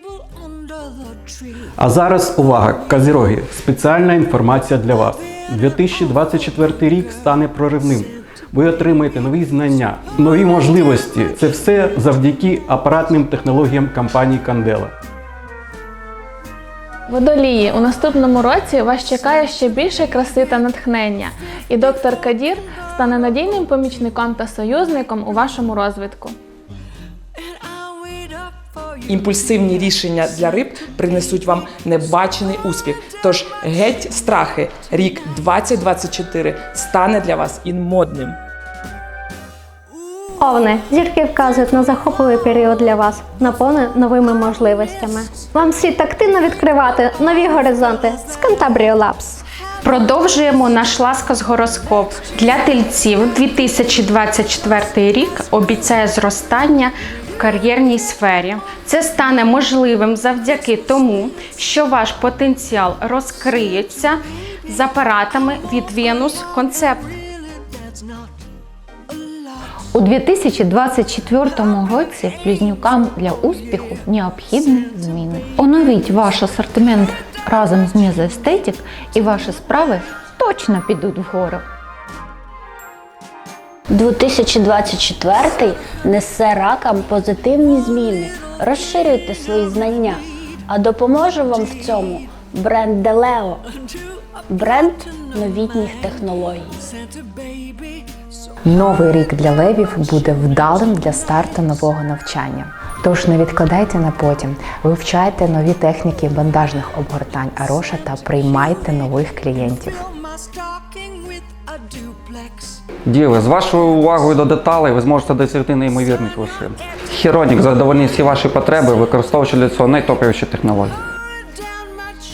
А зараз увага, Козіроги, спеціальна інформація для вас. 2024 рік стане проривним. Ви отримаєте нові знання, нові можливості. Це все завдяки апаратним технологіям компанії Кандела. Водолії, у наступному році вас чекає ще більше краси та натхнення, і доктор Кадір стане надійним помічником та союзником у вашому розвитку. Імпульсивні рішення для риб принесуть вам небачений успіх. Тож геть страхи. Рік 2024 стане для вас інмодним. Овни, зірки вказують на захопливий період для вас, наповнений новими можливостями. Вам слід активно відкривати нові горизонти з Cantabria Labs. Продовжуємо наш ласкос гороскоп. Для тельців 2024 рік обіцяє зростання в кар'єрній сфері. Це стане можливим завдяки тому, що ваш потенціал розкриється з апаратами від Venus Concept. У 2024 році близнюкам для успіху необхідні зміни. Оновіть ваш асортимент разом з Мезоестетік і ваші справи точно підуть вгору. 2024 несе ракам позитивні зміни. Розширюйте свої знання. А допоможе вам в цьому бренд Делео. Бренд новітніх технологій. Новий рік для левів буде вдалим для старту нового навчання. Тож не відкладайте на потім, вивчайте нові техніки бандажних обгортань Ароша та приймайте нових клієнтів. Діви, з вашою увагою до деталей ви зможете досягти неймовірних вершин. Хіронік задовольнить всі ваші потреби, використовуючи для цього найтоповіші технології.